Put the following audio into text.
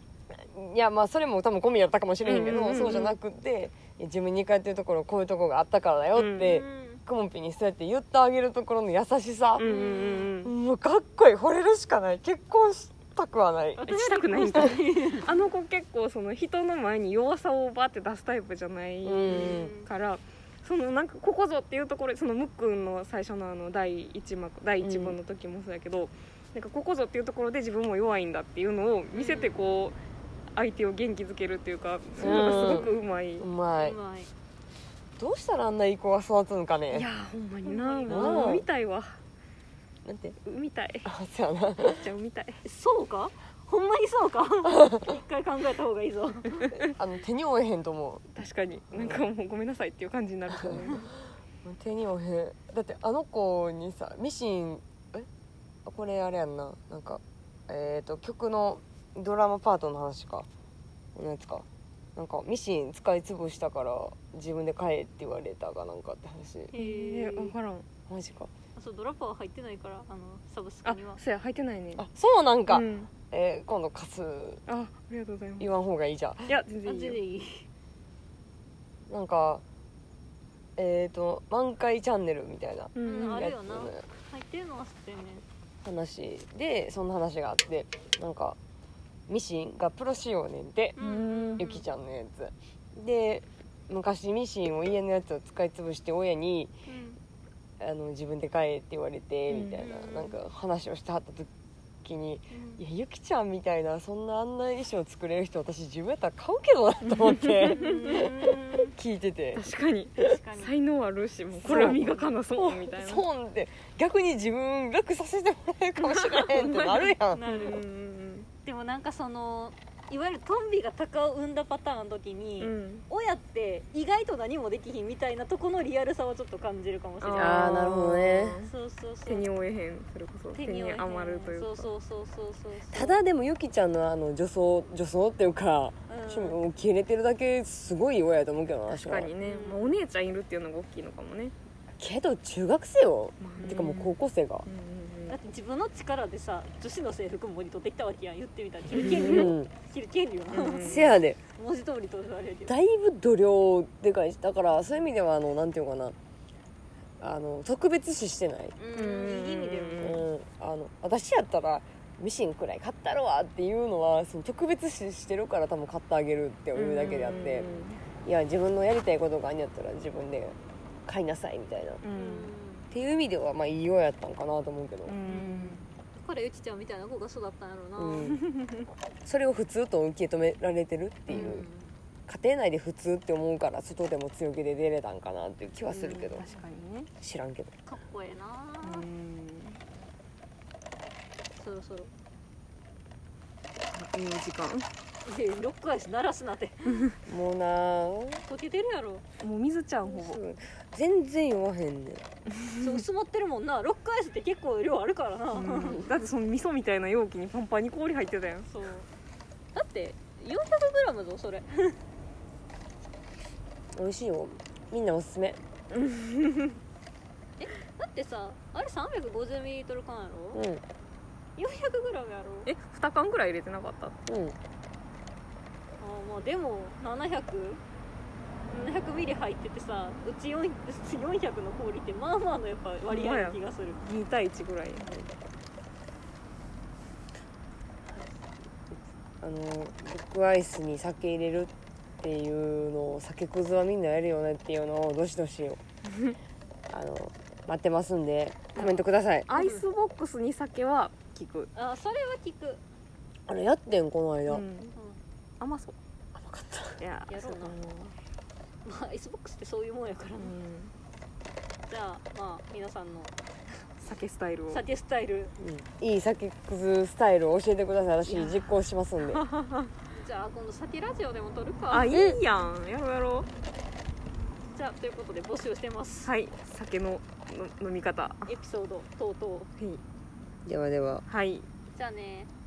いやまあそれも多分込みやったかもしれへんけど、うんうんうんそうじゃなくていや自分に通ってるところこういうところがあったからだよって、うんくもぴにそうやって言ってあげるところの優しさうんう、んもうかっこいい惚れるしかない結婚したくはない私よりしたくないんだこうしたいうん あの子結構その人の前に弱さをバーって出すタイプじゃないうんから、そのなんかここぞっていうところでそのムックンの最初のあの第1幕第1部の時もそうやけど、なんかここぞっていうところで自分も弱いんだっていうのを見せてこう、相手を元気づけるっていうかそれうんがすごくうまい、うまいうまいどうしたらあんな子が育つのかいやねーほんまになうんもう産みたいわなんて産みたいあそうやなじゃあ産みたいそうかほんまにそうか一回考えた方がいい ぞあの手に負えへんと思確かになんかもうごめんなさいっていう感じになると思うう手に負えへんだってあの子にさミシンえあこれあれやんななんかえっ、と曲のドラマパートの話かこのやつかなんかミシン使い潰したから自分で買えって言われたかなんかって話ええー、分からんマジかそうドラパーは入ってないからあのサブスクあにはそうや入ってないねあそうなんか、うん、えー今度貸すあありがとうございます言わん方がいいじゃんいや全マ然いいジよでいいなんかえっ、と満開チャンネルみたいなううんん、ああれれやつの入ってるのは知ってるね話でそんな話があってなんかミシンがプロ仕様ねんてううんゆきちゃんのやつで昔ミシンを家のやつを使い潰して親にうんあの自分で買えって言われてうんみたいな,、うんなんか話をしてはった時にうんいやゆきちゃんみたいなそんなあんな衣装作れる人私自分やったら買うけどなと思っう てん聞いてて確かに確かに才能あるしもうこれは磨かなそうみたいなう損って逆に自分楽させてもらえるかもしれへんってなるやんなるんでもなんかそのいわゆるトンビが鷹を生んだパターンの時に、うん親って意外と何もできひんみたいなとこのリアルさはちょっと感じるかもしれないあーなるほどねそうそうそう手に負えへんそれこそ手に負えへん余るというかそうそうそうそうそうただでもゆきちゃんのあの女装女装っていうか趣味うんもう切れてるだけすごい親やと思うけどな確かにね、うんまあ、お姉ちゃんいるっていうのが大きいのかもね、けど中学生よまあねてかもう高校生がうんうんうんだって自分の力でさ女子の制服も取ってきたわけやん言ってみたら着るう権利よん着る権利ようんうんせやで 文字通り取られるよだいぶ度量でかいしだからそういう意味ではあのなんていうのかなあの特別視してない、うんいい意味でよううんんあの私やったらミシンくらい買ったるわっていうのはその特別視してるから多分買ってあげるっていうだけであって、いや自分のやりたいことがあんやったら自分で買いなさいみたいなっうんていう意味ではまあいいようやったんかなと思うけど、うんううんんだからゆきちゃんみたいな子が育ったんやろうな、ううんん、それを普通と受け止められてるっていう、家庭内で普通って思うから外でも強気で出れたんかなっていう気はするけど、うん確かにね知らんけどかっこええな、うんそろそろいい時間いやロックアイス鳴らすなってもうな溶けてるやろもうみずちゃんほぼぁ全然言わへんねんそう薄まってるもんなロックアイスって結構量あるからな、うんだってその味噌みたいな容器にパンパンに氷入ってたやんそうだって 400g ぞそれ美味しいよみんなおすすめだってさあれ 350ml 缶やうろん 400g やろえ2缶ぐらい入れてなかったうんあーまあでも700700ミリ入っててさうち4 400の氷ってまあまあのやっぱ割合の気がする2対1ぐらいやあのロックアイスに酒入れるっていうのを酒くずはみんなやるよねっていうのをどし どしあの待ってますんでコメントくださいアイスボックスに酒は効く、あーそれは聞く、あれやってんこの間、うんう甘そう甘かったいややろうなそうまあアイスボックスってそういうもんやからな、ううんじゃあまあ皆さんの酒スタイルを酒スタイルうんいい酒くずスタイルを教えてください私実行します んでじゃあ今度酒ラジオでも撮るかあいいやんやろうやろじゃあということで募集してますうはい酒のの飲み方エピソード等々ではでははいじゃあね